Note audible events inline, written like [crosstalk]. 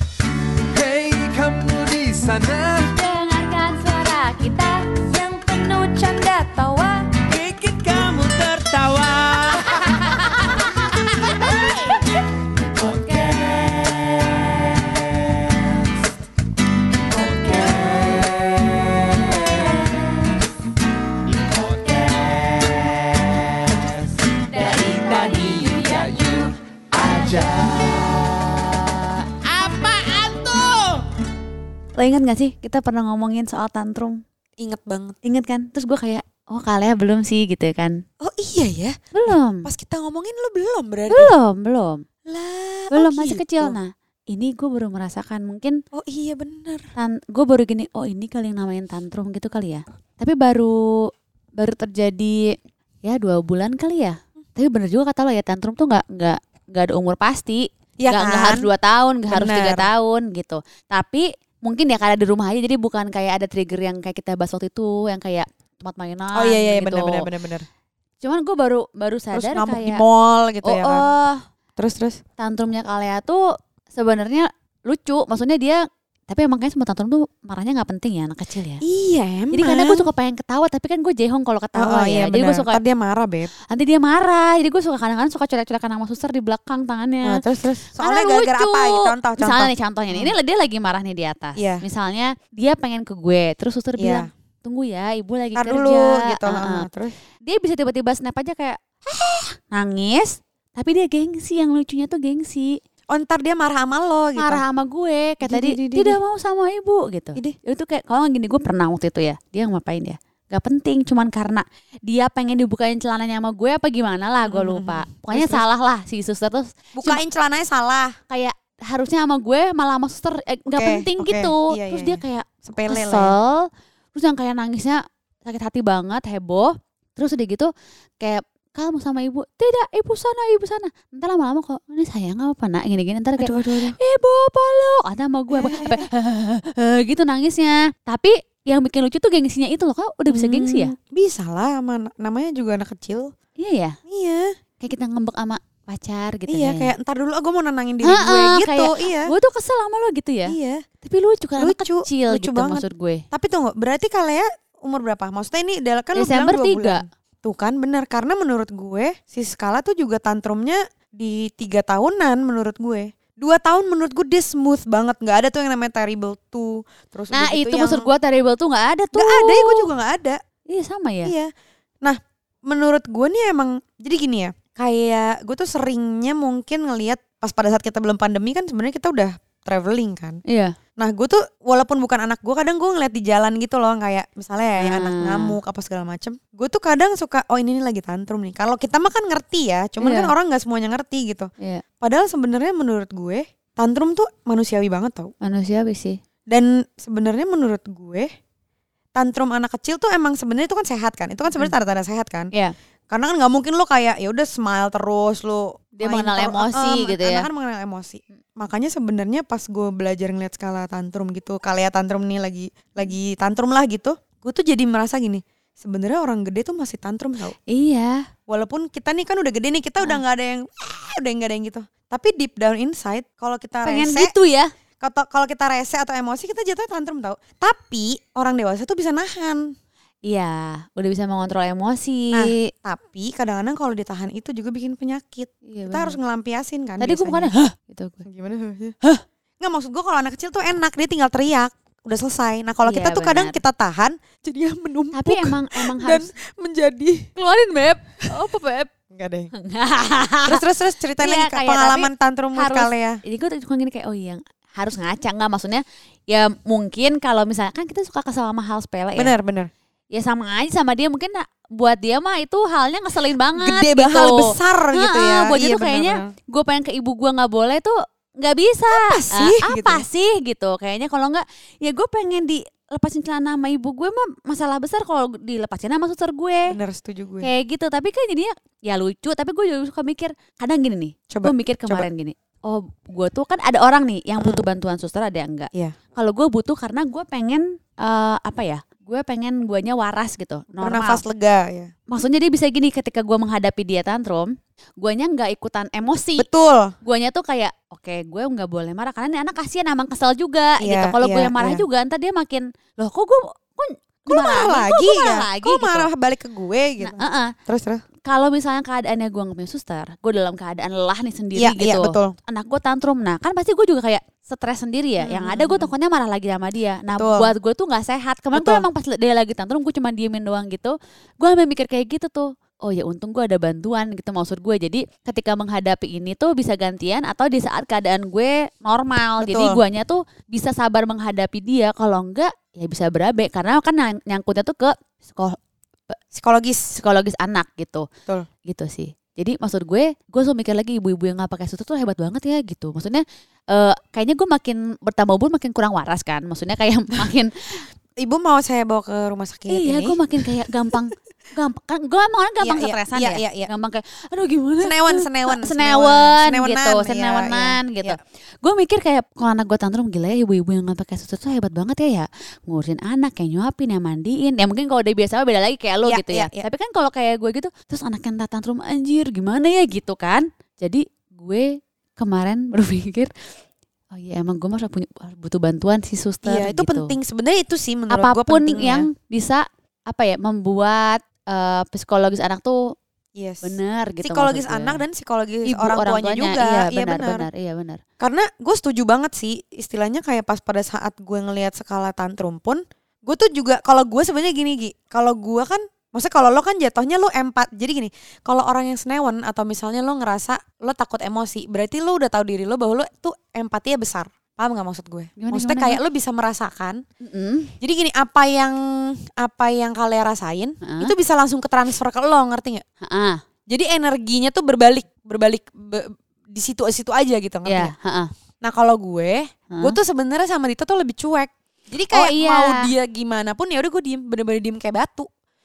Hey kamu di sana Dengarkan suara kita yang penuh canda tawa. Bikin kamu tertawa. Dari tadi ya yuk. Apaan tuh? Lo inget gak sih kita pernah ngomongin soal tantrum? Ingat banget. Ingat kan? Terus gue kayak, oh kalian belum sih gitu ya kan? Oh iya ya. Belum, Pas kita ngomongin lu belum berarti. belum, belum, Lah, oh belum masih gitu. kecil. Nah ini gue baru merasakan mungkin Oh iya bener. tan gue baru gini, oh ini kali yang namain tantrum gitu kali ya. Tapi baru baru terjadi ya dua bulan kali ya. Tapi bener juga kata lo ya tantrum tuh nggak nggak nggak ada umur pasti. Ya nggak kan? nggak harus dua tahun, nggak harus tiga Bener. tahun gitu. Tapi mungkin ya karena di rumah aja jadi bukan kayak ada trigger yang kayak kita bahas waktu itu yang kayak tempat mainan Oh iya iya gitu. bener bener bener bener. Cuman gue baru baru Terus sadar ngamuk di kayak mall gitu oh, ya kan. oh, Terus terus. tantrumnya Kalea tuh sebenarnya lucu. Maksudnya dia tapi emang kayaknya semua tantrum tuh marahnya nggak penting ya anak kecil ya. Iya emang. Jadi kadang gue suka pengen ketawa tapi kan gue jehong kalau ketawa Oh, iya, ya. Jadi gue bener. suka Ntar dia marah beb. nanti dia marah. Jadi gue suka kadang-kadang suka coret-coretan sama suster di belakang tangannya. Nah, terus terus. Iya. Karena Soalnya gara-gara lucu. apa? ya? Contoh Misalnya contoh. nih contohnya nih, ini dia lagi marah nih di atas. Iya. Misalnya dia pengen ke gue, terus suster Iya. bilang, "Tunggu ya, ibu lagi Ntar kerja." dulu gitu. Ah, ah. ah, Terus. Dia bisa tiba-tiba snap aja kayak "Ah, nangis, tapi dia gengsi yang lucunya tuh gengsi. Oh ntar dia marah sama lo gitu. Marah sama gue, kayak Didi, tadi didi, didi. tidak mau sama ibu gitu. Ide. Itu kayak kalau nggak gini gue pernah waktu itu ya. Dia ngapain ya? Gak penting, cuman karena dia pengen dibukain celananya sama gue apa gimana lah Hmm, gue lupa. Pokoknya salah lah si suster tuh Bukain celananya salah. kayak harusnya sama gue malah sama suster eh, nggak Oke, penting oke. gitu Iya, terus iya, dia iya. kayak Sepele lah. ya. kesel terus yang kayak nangisnya sakit hati banget heboh terus udah gitu kayak kamu sama ibu tidak ibu sana ibu sana ntar lama-lama kok ini sayang apa nak gini-gini ntar kayak Aduh aduh aduh. ibu peluk ada sama gue apa apa- [laughs] gitu nangisnya tapi yang bikin lucu tuh gengsinya itu loh kau udah bisa gengsi ya Hmm, Bisa lah sama namanya juga anak kecil. iya ya Iya. kayak kita ngembek sama pacar gitu iya ya. kayak ntar dulu gue mau nenangin diri Ah, gue ah, gitu. kayak, iya. gue tuh kesel sama lo gitu ya Iya. tapi lucu kan anak Lucu, kecil lucu gitu banget. maksud gue Tapi tunggu, berarti Kalea umur berapa? Maksudnya ini dalam kan lu bilang Desember dua tiga. bulan. Tuh kan benar karena menurut gue si Skala tuh juga tantrumnya di tiga tahunan menurut gue. Dua tahun menurut gue dia smooth banget nggak ada tuh yang namanya terrible tuh terus Nah udah gitu itu yang- maksud gue terrible tuh nggak ada tuh. nggak ada ya gue juga nggak ada Iya sama ya. iya nah menurut gue nih emang jadi gini ya kayak gue tuh seringnya mungkin ngelihat pas pada saat kita belum pandemi kan sebenarnya kita udah traveling kan Iya. Nah gue tuh walaupun bukan anak gue kadang gue ngeliat di jalan gitu loh kayak misalnya ya yang anak Ah. ngamuk apa segala macem. Gue tuh kadang suka oh ini nih lagi tantrum nih. Kalau kita mah kan ngerti ya, cuman kan Iya. orang nggak semuanya ngerti gitu. Iya. Padahal sebenarnya menurut gue tantrum tuh manusiawi banget tau. Manusiawi sih. Dan sebenarnya menurut gue tantrum anak kecil tuh emang sebenarnya itu kan sehat kan. Itu kan sebenarnya tanda-tanda sehat kan. Iya. Karena kan nggak mungkin lo kayak ya udah smile terus lo Dia main mengenal terus." emosi Eh, em, gitu ya. Hmm. Anak kan mengenal emosi. Makanya sebenarnya pas gue belajar ngeliat skala tantrum gitu, kalea tantrum nih lagi lagi tantrum lah gitu. Gue tuh jadi merasa gini, sebenarnya orang gede tuh masih tantrum tau. Iya. Walaupun kita nih kan udah gede nih, kita udah Ah. nggak ada yang udah nggak ada yang gitu. Tapi deep down inside kalau kita Pengen rese, gitu ya. kata- kalau kita rese atau emosi kita jatuhnya tantrum tau. Tapi orang dewasa tuh bisa nahan. Iya. Udah bisa mengontrol emosi. Nah, Tapi kadang-kadang kalau ditahan itu juga bikin penyakit. Iya, kita bener. harus ngelampiasin kan Tadi gue biasanya. bukan hah gitu gue. gimana hah nggak maksud gue kalau anak kecil tuh enak dia tinggal teriak udah selesai nah kalau Iya, kita tuh kadang benar. kita tahan jadinya menumpuk Tapi emang emang [laughs] dan harus [laughs] menjadi keluarin beb. Apa beb? enggak deh terus terus terus ceritain Iya, lagi Kak, kayak pengalaman tantrum harus- kali ya Jadi gue tuh gini kayak oh iya harus ngaca nggak maksudnya ya mungkin kalau misalnya kan kita suka kesel sama hal sepele ya. benar benar Ya sama aja sama dia mungkin nah, buat dia mah itu halnya ngeselin banget. gede gitu. banget hal besar gitu ya Heeh, buat dia Iya, tuh benar, kayaknya benar. gue pengen ke ibu gue nggak boleh tuh nggak bisa apa Eh, sih ya. apa sih gitu kayaknya kalau nggak ya gue pengen dilepasin celana sama ibu gue mah masalah besar kalau dilepasin sama suster gue benar setuju gue kayak gitu tapi kan jadinya ya lucu tapi gue juga suka mikir kadang gini nih Coba, gue mikir coba. kemarin gini oh gue tuh kan ada orang nih yang butuh bantuan suster ada yang enggak Iya. kalau gue butuh karena gue pengen eh, apa ya gue gue pengen guanya waras gitu normal Bernafas lega ya. maksudnya dia bisa gini ketika gue menghadapi dia tantrum guanya nggak ikutan emosi Betul. guanya tuh kayak oke gue nggak boleh marah karena ini anak kasihan emang kesel juga Iya, gitu kalau gue iya, yang marah iya. juga ntar dia makin loh kok gue kok, Kok lu marah lagi kok, gua ya? marah lagi Kok gitu. marah balik ke gue gitu. Nah, eh, eh. terus terus. kalau misalnya keadaannya gue nggak punya suster gue dalam keadaan lelah nih sendiri Iya, gitu iya betul. anak gue tantrum nah kan pasti gue juga kayak stres sendiri ya yang ada gue takutnya marah lagi sama dia nah Betul. buat gue tuh nggak sehat kemarin gue Betul. emang pas dia lagi tantrum gue cuma diemin doang gitu gue sampai mikir kayak gitu tuh oh ya untung gue ada bantuan gitu maksud gue jadi ketika menghadapi ini tuh bisa gantian atau di saat keadaan gue normal jadi Betul. guanya tuh bisa sabar menghadapi dia kalau enggak ya bisa berabe karena kan nyang- nyangkutnya tuh ke psiko- Psikologis. psikologis anak gitu Betul. gitu sih. Jadi maksud gue, gue selalu mikir lagi ibu-ibu yang nggak pakai sutra tuh hebat banget ya gitu. Maksudnya eh, kayaknya gue makin bertambah umur makin kurang waras kan. Maksudnya kayak [laughs] makin Ibu mau saya bawa ke rumah sakit iya ini. gue makin kayak gampang gampang kan gue emang orang gampang Iya, iya, stresan iya, ya. iya, iya. Gampang kayak aduh gimana? [laughs] Senewan, senewan, senewan, senewan. gitu, Senewanan, iya, senewanan iya, gitu. iya. Gue mikir kayak kalau anak gue tantrum gila ya ibu-ibu yang nggak pakai sutra tuh hebat banget ya ya ngurusin anak kayak nyuapin ya mandiin ya mungkin kalau udah biasa beda lagi kayak lo Iya, gitu iya, ya iya. tapi kan kalau kayak gue gitu terus anak yang tantrum anjir gimana ya gitu kan jadi gue kemarin [laughs] berpikir oh iya emang gue masa punya butuh bantuan si suster Iya, gitu. itu penting sebenarnya itu sih menurut gue apapun penting ya. yang bisa apa ya membuat eh, psikologis anak tuh ya. Yes. benar gitu psikologis maksud gue. anak dan psikologis Ibu orang, tuanya, juga. iya Iya, benar benar iya benar Karena gue setuju banget sih istilahnya kayak pas pada saat gue ngelihat skala tantrum pun gue tuh juga kalau gue sebenarnya gini Gi, kalau gue kan maksudnya kalau lo kan jatuhnya lo empat jadi gini kalau orang yang senewan atau misalnya lo ngerasa lo takut emosi berarti lo udah tahu diri lo bahwa lo tuh empatinya besar paham nggak maksud gue Gimana, maksudnya gimana, kayak lo bisa merasakan Mm-mm. jadi gini apa yang apa yang kalian rasain Heeh. itu bisa langsung ke transfer ke lo ngerti nggak Ha-ah, jadi energinya tuh berbalik berbalik be- di situ situ aja gitu ngerti iya nggak? ha-ah. Nah kalau gue, gue Hah? tuh sebenarnya sama Dito tuh lebih cuek. Jadi Oh, kayak iya. mau dia gimana pun ya udah gue diem, bener-bener diem kayak batu.